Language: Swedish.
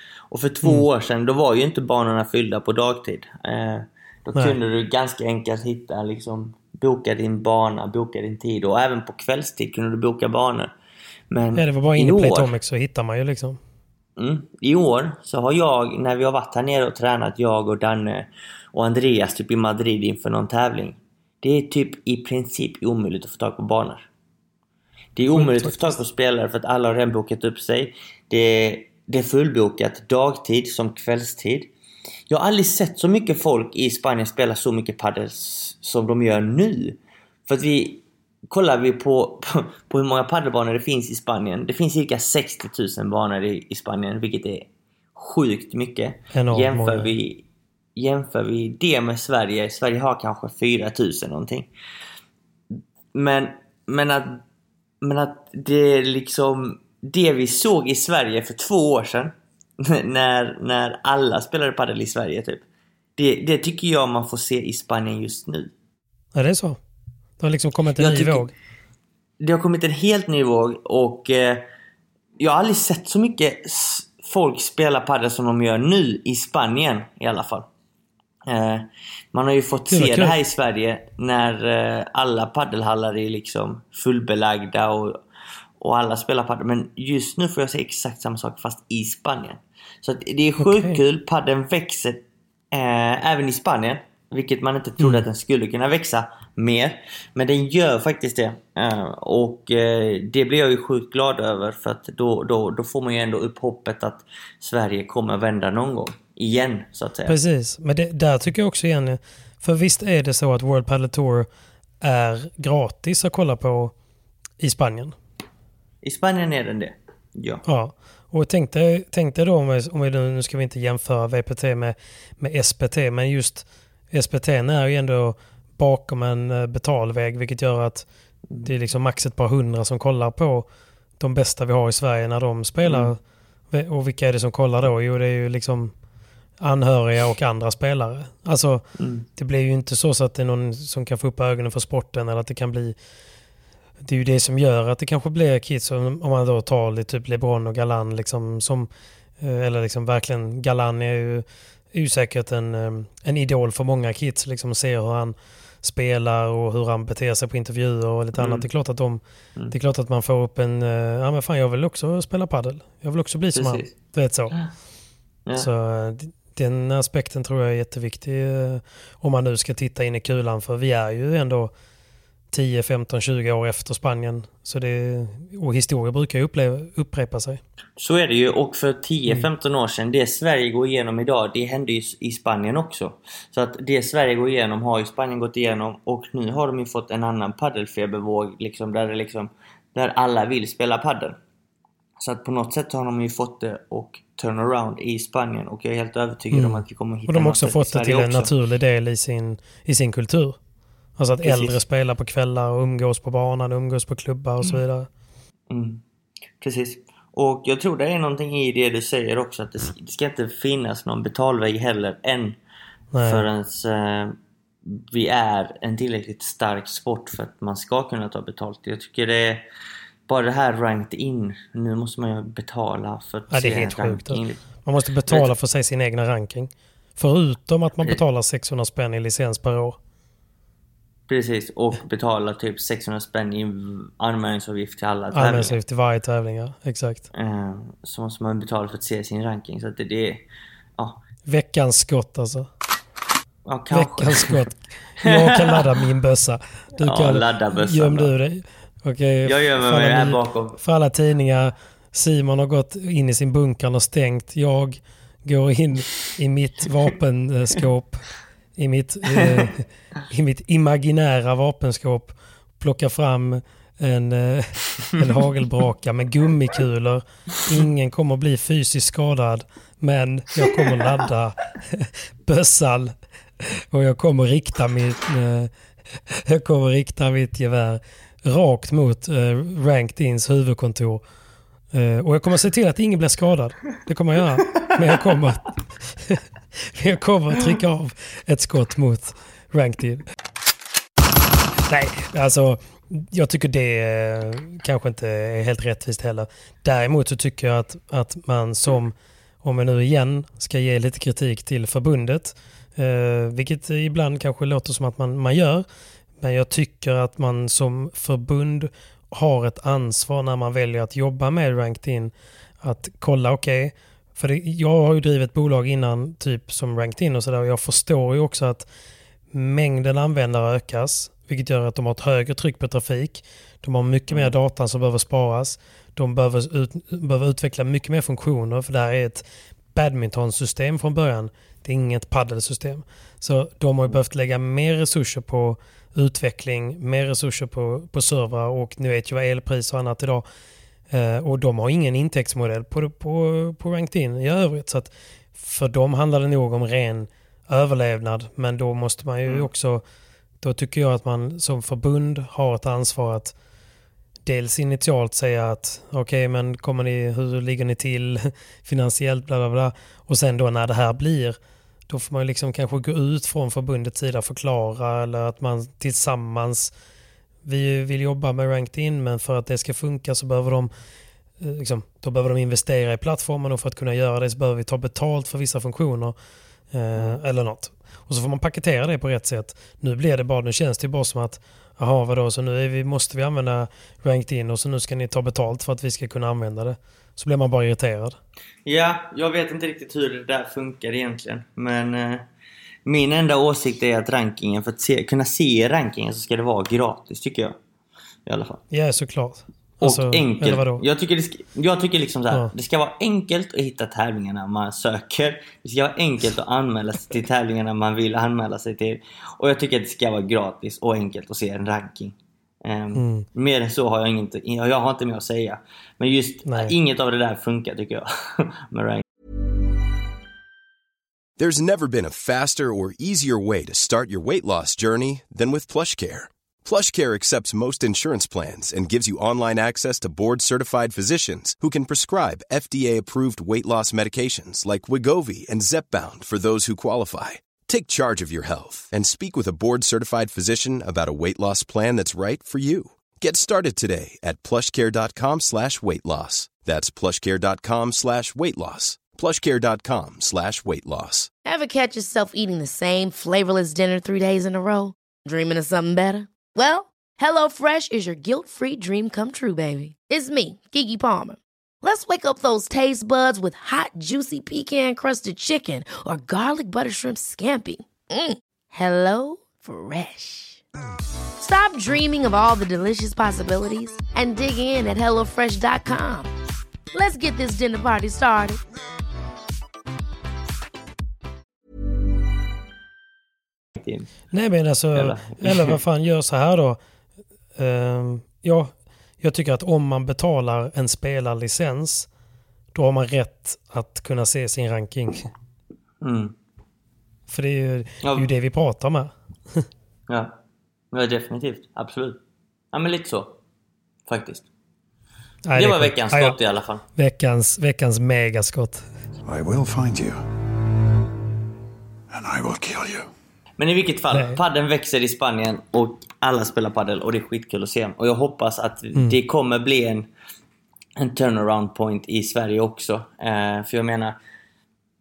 Och för två Mm. år sedan då var ju inte banorna fyllda på dagtid. Eh, då Nej. kunde du ganska enkelt hitta liksom boka din bana, boka din tid och även på kvällstid kunde du boka banor. Men Ja, det var bara i in i Playtomic så hittar man ju liksom. Mm. I år så har jag, när vi har varit här nere och tränat, jag och Danne och Andreas typ i Madrid inför någon tävling. Det är typ i princip omöjligt att få tag på banor. Det är omöjligt att få tag på spelare för att alla har redan bokat upp sig. Det är, det är fullbokat dagtid som kvällstid. Jag har aldrig sett så mycket folk i Spanien spela så mycket padel som de gör nu. För att vi... Kollar vi på, på, på hur många padelbanor det finns i Spanien. Det finns cirka 60 000 banor i, i Spanien, vilket är sjukt mycket. Enormt jämför, många. vi, jämför vi det med Sverige. Sverige har kanske 4 000 någonting. Men, men att, men att det är liksom det vi såg i Sverige för två år sedan när, när alla spelade padel i Sverige typ. Det, det tycker jag man får se i Spanien just nu. Ja, det är så. Det har liksom kommit en Jag ny tycker- våg. Det har kommit en helt ny våg och eh, jag har aldrig sett så mycket folk spela padel som de gör nu i Spanien i alla fall. Eh, man har ju fått se det här i Sverige när eh, alla paddelhallar är liksom fullbelagda och, och alla spelar padel. Men just nu får jag se exakt samma sak fast i Spanien. Så det är sjukt Okej. kul. Paddeln växer eh, även i Spanien. Vilket man inte trodde Mm. att den skulle kunna växa mer. Men den gör faktiskt det. Eh, och eh, det blir jag ju sjukt glad över för att då, då, då får man ju ändå upp hoppet att Sverige kommer vända någon gång. Igen, så att säga. Precis, men det, där tycker jag också igen, för visst är det så att World Padel Tour är gratis att kolla på i Spanien? I Spanien är den det. Ja. Ja, och tänk dig, tänk dig då om vi, om vi nu, ska vi inte jämföra VPT med, med SPT, men just SPT är ju ändå bakom en eh, betalväg, vilket gör att det är liksom max ett par hundra som kollar på de bästa vi har i Sverige när de spelar. Ve- Och vilka är det som kollar då? Jo, det är ju liksom anhöriga och andra spelare. Alltså, Mm. det blir ju inte så, så att det är någon som kan få upp ögonen för sporten eller att det kan bli det är ju det som gör att det kanske blir kids om man då tar lite typ LeBron och Galan liksom som eh, eller liksom verkligen Galan är ju, är ju säkert en, eh, en idol för många kids liksom ser hur han spelar och hur han beter sig på intervjuer och lite Mm. annat. Det är klart att de, Mm. det är klart att man får upp en, eh, ja men fan jag vill också spela padel. Jag vill också bli som han. Precis. Du vet så. Ja. Så den aspekten tror jag är jätteviktig eh, om man nu ska titta in i kulan för vi är ju ändå 10, 15, 20 år efter Spanien. Så det, och historia brukar ju uppleva, upprepa sig. Så är det ju och för 10-15 år sedan, det Sverige går igenom idag, det hände ju i Spanien också. Så att det Sverige går igenom har ju Spanien gått igenom och nu har de ju fått en annan paddelfebervåg liksom där det liksom där alla vill spela paddel. Så att på något sätt har de ju fått det och turnaround i Spanien och jag är helt övertygad om att vi kommer att hitta Mm. Och de har också fått det till en också. naturlig del i sin, i sin kultur. Alltså att Precis. äldre spelar på kvällar och umgås på banan, umgås på klubbar och så vidare. Mm. Precis. Och jag tror det är någonting i det du säger också att det, Mm. ska- det ska inte finnas någon betalväg heller än Nej. förrän eh, vi är en tillräckligt stark sport för att man ska kunna ta betalt. Jag tycker det är bara det här ranked in. Nu måste man ju betala för att Ja, det är se helt sjukt. Man måste betala för sig sin egna ranking. Förutom att man betalar 600 spänn i licens per år. Precis, och betala typ 600 spänn i anmälningsavgift till alla tävlingar. Anmälningsavgift till varje tävling, ja. Exakt. Eh, Så måste man betala för att se sin ranking. Så att det, är... Ja, Veckans skott alltså. ja kanske. Veckans skott. Jag kan ladda min bössa. Du Ja, kan... ladda bössan Göm du dig. Okej. Jag gömmer mig här bakom. För alla tidningar. Simon har gått in i sin bunkern och stängt. Jag går in i mitt vapenskåp. I mitt, eh, I mitt imaginära vapenskåp. Plockar fram en, eh, en hagelbraka med gummikulor. Ingen kommer bli fysiskt skadad. Men jag kommer ladda bössan. Och jag kommer rikta mitt, eh, jag kommer rikta mitt gevär rakt mot eh, Rankedins huvudkontor. Eh, och jag kommer se till att ingen blir skadad. Det kommer jag göra. Men jag kommer, men jag kommer att trycka av ett skott mot RankedIn. Nej, alltså jag tycker det eh, kanske inte är helt rättvist heller. Däremot så tycker jag att, att man som, om jag nu igen ska ge lite kritik till förbundet, eh, vilket ibland kanske låter som att man, man gör, men jag tycker att man som förbund har ett ansvar när man väljer att jobba med Ranked In. Att kolla, okej, för det, jag har ju drivit bolag innan, typ som Ranked In och sådär, jag förstår ju också att mängden användare ökas, vilket gör att de har ett högre tryck på trafik. De har mycket mer data som behöver sparas. De behöver, ut, behöver utveckla mycket mer funktioner, för det här är ett badmintonsystem från början. Det är inget paddelsystem. Så de har ju behövt lägga mer resurser på utveckling, mer resurser på, på servrar och nu vet jag vad elpris och annat idag. Eh, och de har ingen intäktsmodell på, på, på Ranked In i övrigt. Så att för dem handlar det nog om ren överlevnad. Men då måste man ju också, då tycker jag att man som förbund har ett ansvar att dels initialt säga att okej men kommer ni, hur ligger ni till finansiellt bla bla bla. Och sen då när det här blir då får man liksom kanske gå ut från förbundets sida och förklara eller att man tillsammans vi vill jobba med Ranked In men för att det ska funka så behöver de eh, liksom, då behöver de investera i plattformen och för att kunna göra det så behöver vi ta betalt för vissa funktioner eh, eller något. Och så får man paketera det på rätt sätt. Nu blir det bara, nu känns det bara som att jaha vadå, så nu vi, måste vi använda Ranked In och så nu ska ni ta betalt för att vi ska kunna använda det. Så blir man bara irriterad. Ja, jag vet inte riktigt hur det där funkar egentligen. Men eh, min enda åsikt är att rankingen, för att se, kunna se rankingen så ska det vara gratis tycker jag. I alla fall. Ja, såklart. Och Alltså, Eller enkelt. Jag tycker, det ska, jag tycker liksom så här, Ja. det ska vara enkelt att hitta tävlingarna man söker. Det ska vara enkelt att anmäla sig till tävlingarna man vill anmäla sig till. Och jag tycker att det ska vara gratis och enkelt att se en ranking. Ehm, Mm. Mer än så har jag inte, jag har inte mer att säga. Men just Nej. inget av det där funkar tycker jag. med ranking. There's never been a faster or easier way to start your weight loss journey than with PlushCare. PlushCare accepts most insurance plans and gives you online access to board-certified physicians who can prescribe FDA-approved weight loss medications like Wigovi and Zepbound for those who qualify. Take charge of your health and speak with a board-certified physician about a weight loss plan that's right for you. Get started today at plushcare.com slash weight loss. That's plushcare.com slash weight loss. plushcare.com slash weight loss. Ever catch yourself eating the same flavorless dinner three days in a row? Dreaming of something better? Well, HelloFresh is your guilt-free dream come true, baby. It's me, Kiki Palmer. Let's wake up those taste buds with hot, juicy pecan-crusted chicken or garlic butter shrimp scampi. Mm. Hello Fresh. Stop dreaming of all the delicious possibilities and dig in at HelloFresh.com. Let's get this dinner party started. Nej men alltså, Eller- eller, vad fan, gör så här då. Ehm, ja, jag tycker att om man betalar en spelarlicens, då har man rätt att kunna se sin ranking. Mm. För det är ju, det, Ja. är ju det vi pratar med. Ja. ja, definitivt. Absolut. Ja, men lite så. Faktiskt. Nej, det är var veckans Ja, ja. skott i alla fall. Veckans, veckans megaskott. I will find you. And I will kill you. Men i vilket fall, Nej. padden växer i Spanien och alla spelar paddel och det är skitkul att se. Och jag hoppas att Mm. det kommer bli en, en turnaround point i Sverige också. Eh, för jag menar,